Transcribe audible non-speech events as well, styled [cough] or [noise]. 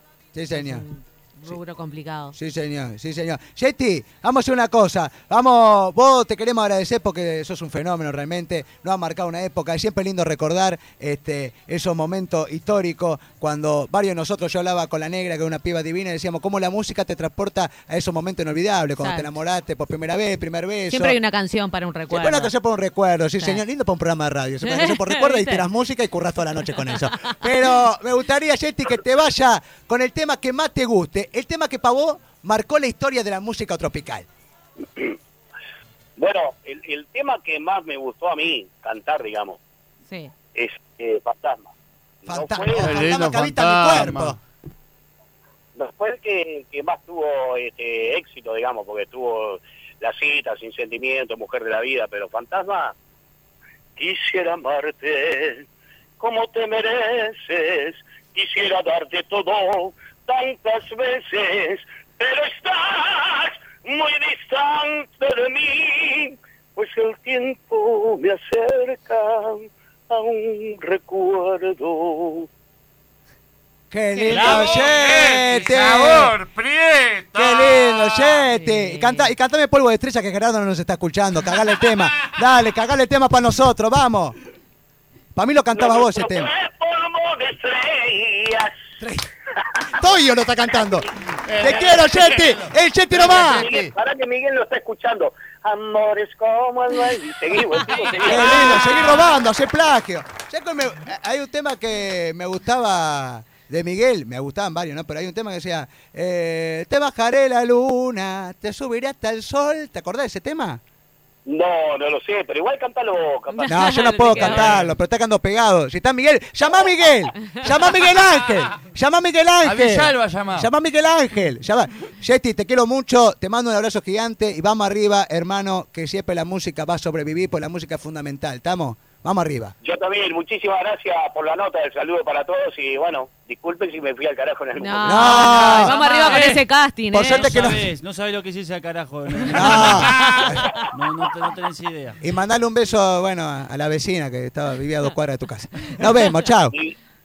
Sí, señor. rubro complicado. Sí, señor, sí, señor. Yeti, vamos a hacer una cosa. Vamos, vos te queremos agradecer porque sos un fenómeno realmente. Nos ha marcado una época. Es siempre lindo recordar este, esos momentos históricos cuando varios de nosotros, yo hablaba con la negra, que es una piba divina, y decíamos cómo la música te transporta a esos momentos inolvidables, cuando te Exacto. enamoraste por primera vez, primer beso. Siempre hay una canción para un recuerdo. Siempre una canción por un recuerdo, sí, Sí. señor. Lindo para un programa de radio. Siempre una canción por un recuerdo y ¿Viste? tiras música y curras toda la noche con eso. Pero me gustaría, Yeti, que te vaya con el tema que más te guste. El tema que para vos marcó la historia de la música tropical. [laughs] Bueno, el, el tema que más me gustó a mí cantar, digamos, Sí. es eh, Fantasma. No Fantasma. fue- oh, Qué fantasma lindo que habita mi fantasma. cuerpo. no fue el que, que más tuvo este, éxito, digamos, porque tuvo La Cita, Sin Sentimiento, Mujer de la Vida, pero Fantasma, quisiera amarte como te mereces, quisiera darte todo tantas veces, pero estás muy distante de mí, pues el tiempo me acerca a un recuerdo. Qué lindo, Bravo, eh, Messi, Yeti. ¡Sabor, Prieto! Qué lindo, Yeti. Sí. Y, canta, y cantame polvo de estrella que Gerardo no nos está escuchando. Cagale el tema. Dale, cagale el tema para nosotros, vamos. Para mí lo cantabas vos ese Nuestro tema. cuerpo de estrellas. Toyo lo está cantando. Te quiero, Yeti. El Yeti nomás. Miguel, Para que Miguel lo está escuchando. Amores como el nuestro. Y [laughs] seguimos, seguimos, Qué seguimos. lindo, seguí robando, hacer plagio. Ya que me- hay un tema que me gustaba de Miguel, me gustaban varios, ¿no? Pero hay un tema que decía, eh, te bajaré la luna, te subiré hasta el sol. ¿Te acordás de ese tema? No, no lo sé, pero igual cántalo, capaz. No, yo no puedo cantarlo, pero está quedando pegado. Si está Miguel, llama a Miguel, llama a Miguel Ángel, llama a Miguel Ángel. A Villalba llama. Llama a Miguel Ángel. Llama. Yeti, te quiero mucho, te mando un abrazo gigante y vamos arriba, hermano, que siempre la música va a sobrevivir, porque la música es fundamental, ¿estamos? Vamos arriba. Yo también, muchísimas gracias por la nota, el saludo para todos y bueno, disculpen si me fui al carajo en el No, momento. No. vamos arriba con Eh. ese casting. Por eh. suerte- No Antes que no- Ah. sabés, no sabés lo que hice a carajo. No, No. no, no te- no tenés idea. Y mandale un beso, bueno, a a la vecina que estaba vivía a dos cuadras de tu casa. Nos vemos, chao. Y- [laughs]